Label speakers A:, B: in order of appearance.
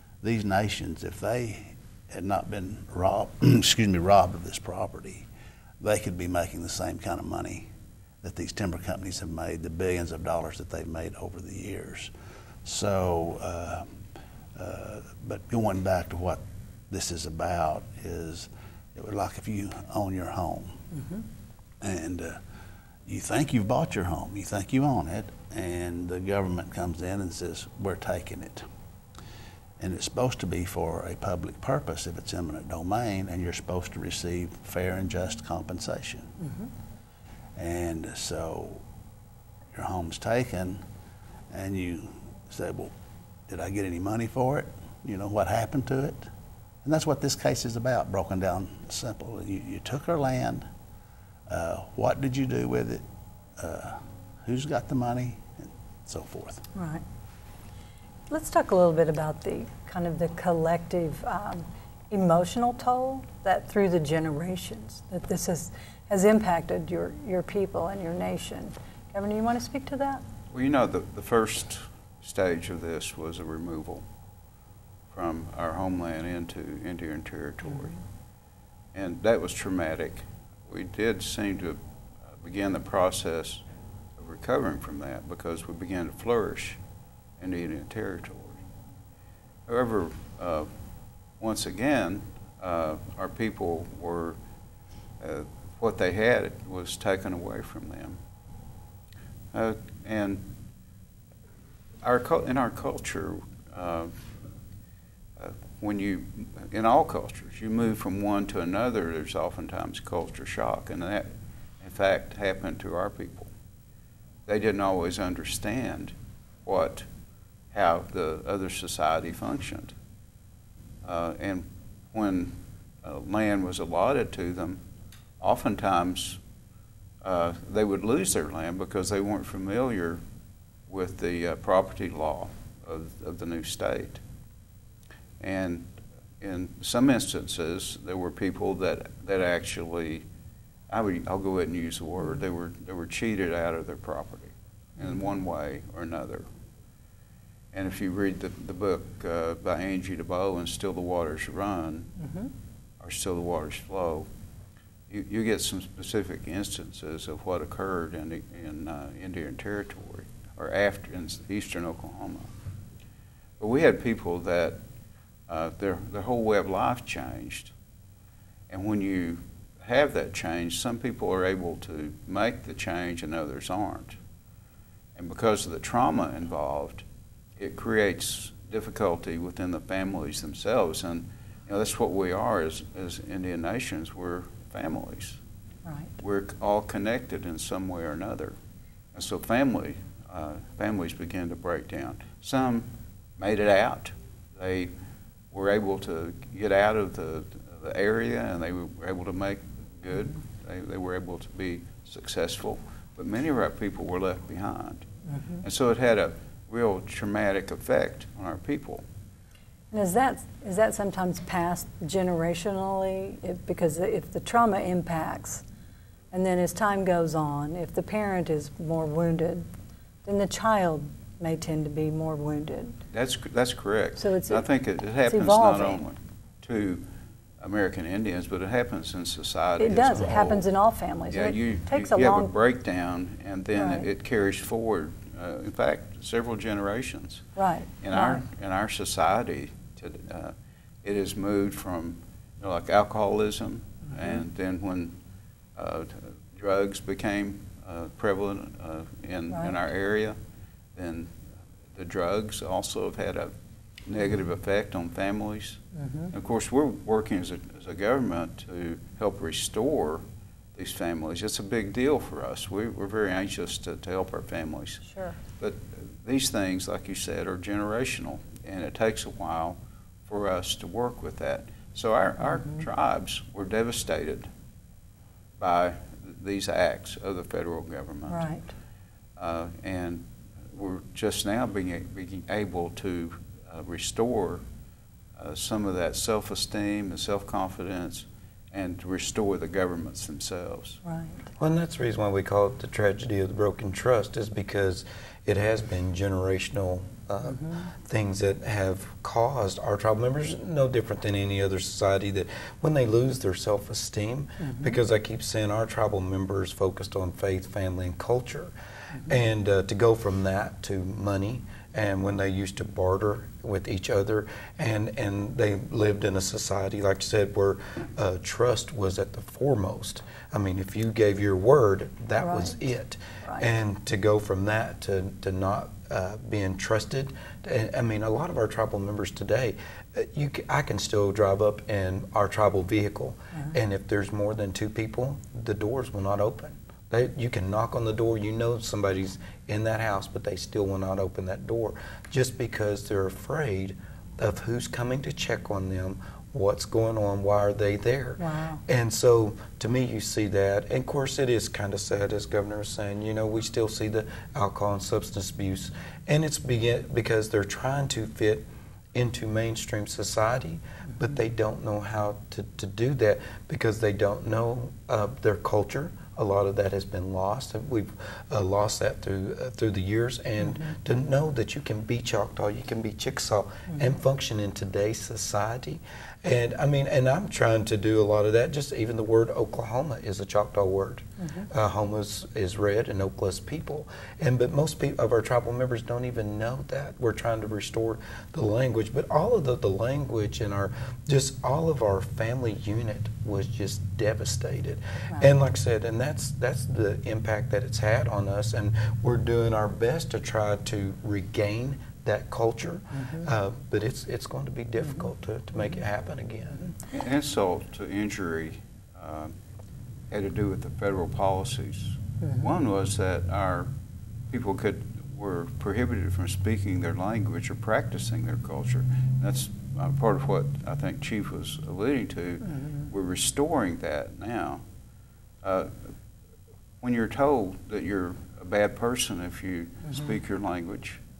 A: these nations, if they had not been robbed, excuse me, robbed of this property, they could be making the same kind of money that these timber companies have made, the billions of dollars that they've made over the years. So, uh, but going back to what this is about is it would like if you own your home and uh, you think you've bought your home, you think you own it, and the government comes in and says, We're taking it. And it's supposed to be for a public purpose if it's eminent domain, and you're supposed to receive fair and just compensation. And so your home's taken, and you say, Well, did I get any money for it? You know, what happened to it? And that's what this case is about, broken down simple. You, you took our land. Uh, what did you do with it? Uh, who's got the money? And so forth.
B: Right. Let's talk a little bit about the kind of the collective um, emotional toll that through the generations that this has, has impacted your, your people and your nation. Kevin, do you want to speak to that?
C: Well, you know, the, the first stage of this was a removal from our homeland into Indian territory. And that was traumatic. We did seem to begin the process of recovering from that because we began to flourish in Indian territory. However, uh, once again, uh, our people were, uh, what they had was taken away from them. Uh, and our in our culture, uh, uh, when you in all cultures you move from one to another, there's oftentimes culture shock, and that, in fact, happened to our people. They didn't always understand what how the other society functioned, uh, and when uh, land was allotted to them, oftentimes uh, they would lose their land because they weren't familiar with the uh, property law of, of the new state. And in some instances, there were people that, that actually, I would, I'll go ahead and use the word, they were, they were cheated out of their property in one way or another. And if you read the, the book uh, by Angie Debo and Still the Waters Run,
B: Mm-hmm.
C: or Still the Waters Flow, you, you get some specific instances of what occurred in, the, in uh, Indian Territory or after in eastern Oklahoma. But we had people that uh, their, their whole way of life changed. And when you have that change, some people are able to make the change and others aren't. And because of the trauma involved, it creates difficulty within the families themselves. And you know, that's what we are as, as Indian nations. We're families.
B: Right.
C: We're all connected in some way or another. And so family, uh, families begin to break down. Some made it out. They were able to get out of the, the area and they were able to make good. They, they were able to be successful. But many of our people were left behind.
B: Mhm.
C: And so it had a real traumatic effect on our people.
B: And is that, is that sometimes passed generationally? If, because if the trauma impacts, and then as time goes on, if the parent is more wounded, then the child may tend to be more wounded.
C: That's, that's correct.
B: So it's-
C: I think it, it happens not only to American Indians, but it happens in society
B: It does. It happens in all families.
C: Yeah,
B: It
C: you,
B: takes
C: you,
B: a
C: you
B: long
C: have a breakdown, and then
B: Right.
C: it, it carries forward. Uh, in fact, several generations.
B: right.
C: In
B: right.
C: our in our society, to, uh, it has moved from you know, like alcoholism,
B: Mm-hmm.
C: and then when uh, drugs became uh, prevalent uh, in
B: Right.
C: in our area, And the drugs also have had a negative effect on families.
B: Mhm.
C: Of course, we're working as a, as a government to help restore these families. It's a big deal for us. We, we're very anxious to, to help our families.
B: Sure.
C: But these things, like you said, are generational, and it takes a while for us to work with that. So our, our
B: Mhm.
C: tribes were devastated by these acts of the federal government.
B: Right.
C: Uh, and we're just now being, being able to uh, restore uh, some of that self-esteem and self-confidence and to restore the governments themselves.
B: Right.
D: Well, and that's the reason why we call it the tragedy of the broken trust, is because it has been generational uh, things that have caused our tribal members, no different than any other society, that when they lose their self esteem, because I keep saying our tribal members focused on faith, family, and culture. And uh, to go from that to money, and when they used to barter with each other, and, and they lived in a society, like you said, where uh, trust was at the foremost. I mean, if you gave your word, that was it.
B: Right.
D: And to go from that to, to not uh, being trusted, I mean, a lot of our tribal members today, uh, you, I can still drive up in our tribal vehicle,
B: Uh-huh.
D: and if there's more than two people, the doors will not open. They, you can knock on the door, you know somebody's in that house, but they still will not open that door just because they're afraid of who's coming to check on them, what's going on, why are they there.
B: Wow.
D: And so, to me, you see that. And of course, it is kind of sad, as Governor was saying. You know, we still see the alcohol and substance abuse, and it's begin because they're trying to fit into mainstream society, but they don't know how to, to do that because they don't know uh, their culture. A lot of that has been lost, and we've uh, lost that through uh, through the years. And to know that you can be Choctaw, you can be Chickasaw, and function in today's society. And I mean, and I'm trying to do a lot of that. Just even the word Oklahoma is a Choctaw word. Uh, Homa is, is red, and Okla's people. And but most people of our tribal members don't even know that. We're trying to restore the language, but all of the, the language and our just all of our family unit was just devastated. And like I said, and that's that's the impact that it's had on us. And we're doing our best to try to regain that culture, uh, but it's it's going to be difficult to, to make it happen again.
C: Insult to injury um, had to do with the federal policies. One was that our people could were prohibited from speaking their language or practicing their culture. That's uh, part of what I think Chief was alluding to. We're restoring that now. Uh, when you're told that you're a bad person if you speak your language,